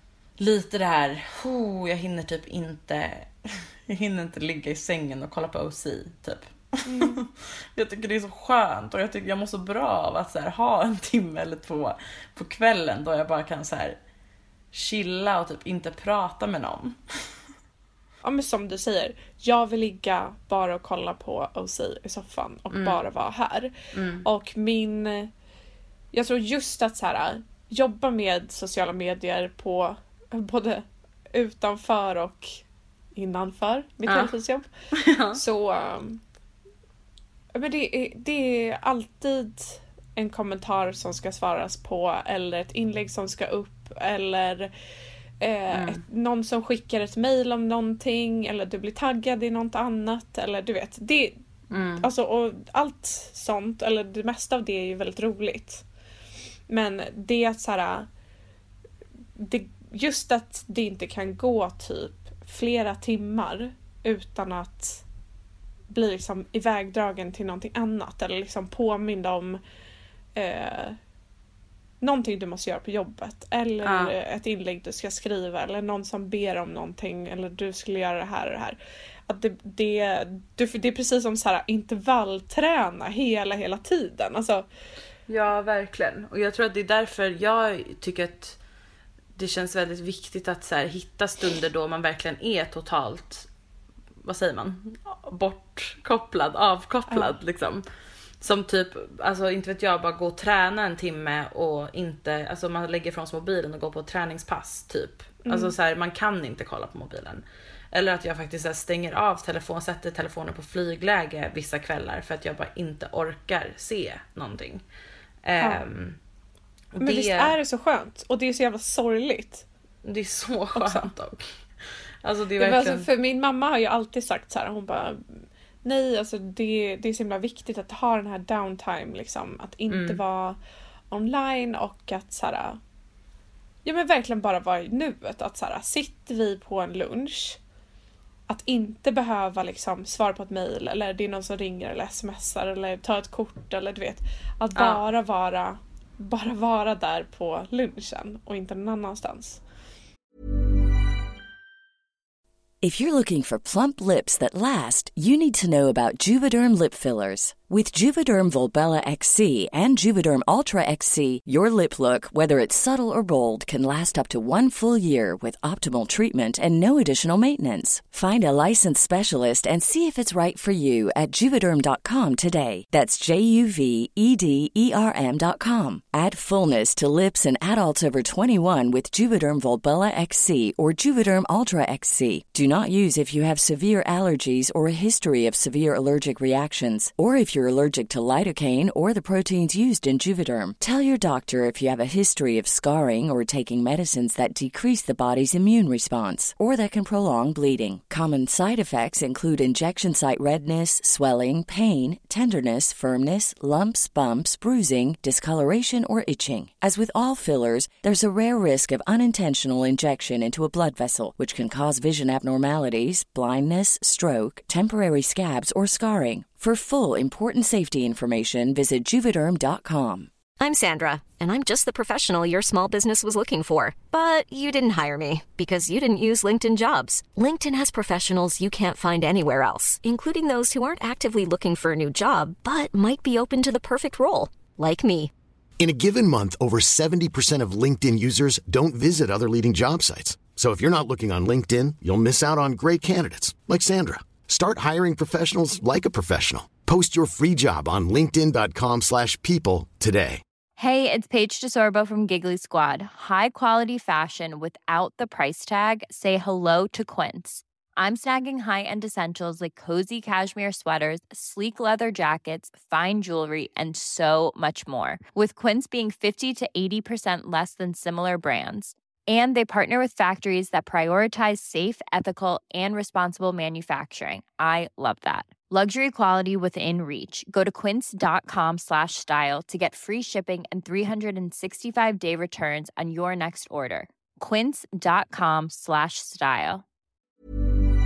lite det här, oh, jag hinner typ inte, jag hinner inte ligga i sängen och kolla på OC typ. jag tycker det är så skönt och jag tycker jag mår så bra av att här, ha en timme eller två på kvällen då jag bara kan så här chilla och typ inte prata med någon. Ja men som du säger, jag vill ligga bara och kolla på OC i soffan och bara vara här. Och min... Jag tror just att så här, jobba med sociala medier på både utanför och innanför mitt Ja. heltidsjobb. Så... um, Men det, är, det är alltid en kommentar som ska svaras på eller ett inlägg som ska upp eller eh, ett, någon som skickar ett mail om någonting eller du blir taggad i något annat eller du vet. Det, Alltså, och allt sånt, eller det mesta av det är ju väldigt roligt. Men det att så här, det, just att det inte kan gå typ flera timmar utan att bli liksom ivägdragen till någonting annat eller liksom påmind om eh, någonting du måste göra på jobbet eller Ja. ett inlägg du ska skriva eller någon som ber om någonting eller du skulle göra det här och det här. Att det, det, det är precis som så här intervallträna hela hela tiden. Alltså, Ja, verkligen. Och jag tror att det är därför jag tycker att det känns väldigt viktigt att så här, hitta stunder då man verkligen är totalt, vad säger man, bortkopplad, avkopplad liksom. Som typ, alltså inte vet jag, bara gå och träna en timme och inte, alltså man lägger ifrån sig mobilen och går på ett träningspass typ. Alltså så här, man kan inte kolla på mobilen. Eller att jag faktiskt här, stänger av telefon, sätter telefonen på flygläge vissa kvällar för att jag bara inte orkar se någonting. Ehm, och men det, visst är det så skönt? Och det är så jävla sorgligt. det är så skönt dock. Alltså det är var verkligen... alltså, för min mamma har ju alltid sagt så här, hon bara Nej, alltså det, det är så himla viktigt att ha den här downtime liksom. Att inte Mm. vara online och att så här, Ja men verkligen bara vara i nuet. Att så här, sitter vi på en lunch att inte behöva liksom svara på ett mail eller det är någon som ringer eller smsar eller tar ett kort eller du vet. Att Ja. bara vara bara vara där på lunchen och inte någon annanstans. If you're looking for plump lips that last, you need to know about Juvederm lip fillers. With Juvederm Volbella XC and Juvederm Ultra XC, your lip look, whether it's subtle or bold, can last up to one full year with optimal treatment and no additional maintenance. Find a licensed specialist and see if it's right for you at juvederm.com today. That's J U V E D E R M.com. Add fullness to lips in adults over 21 with Juvederm Volbella XC or Juvederm Ultra XC. Do not use if you have severe allergies or a history of severe allergic reactions, or if you're allergic to lidocaine or the proteins used in Juvederm. Tell your doctor if you have a history of scarring or taking medicines that decrease the body's immune response or that can prolong bleeding. Common side effects include injection site redness, swelling, pain, tenderness, firmness, lumps, bumps, bruising, discoloration, or itching. As with all fillers, there's a rare risk of unintentional injection into a blood vessel, which can cause vision abnormalities, blindness, stroke, temporary scabs, or scarring. For full important safety information, visit juvederm.com. I'm Sandra, and I'm just the professional your small business was looking for. But you didn't hire me because you didn't use LinkedIn jobs. LinkedIn has professionals you can't find anywhere else, including those who aren't actively looking for a new job but might be open to the perfect role, like me. In a given month, over 70% of LinkedIn users don't visit other leading job sites. So if you're not looking on LinkedIn, you'll miss out on great candidates like Sandra. Start hiring professionals like a professional. Post your free job on linkedin.com/people slash people today. Hey, it's Paige DeSorbo from Giggly Squad. High quality fashion without the price tag. Say hello to Quince. I'm snagging high-end essentials like cozy cashmere sweaters, sleek leather jackets, fine jewelry, and so much more. With Quince being 50 to 80% less than similar brands. And they partner with factories that prioritize safe, ethical, and responsible manufacturing. I love that. Luxury quality within reach. Go to quince.com slash style to get free shipping and 365 day returns on your next order. Quince.com slash style.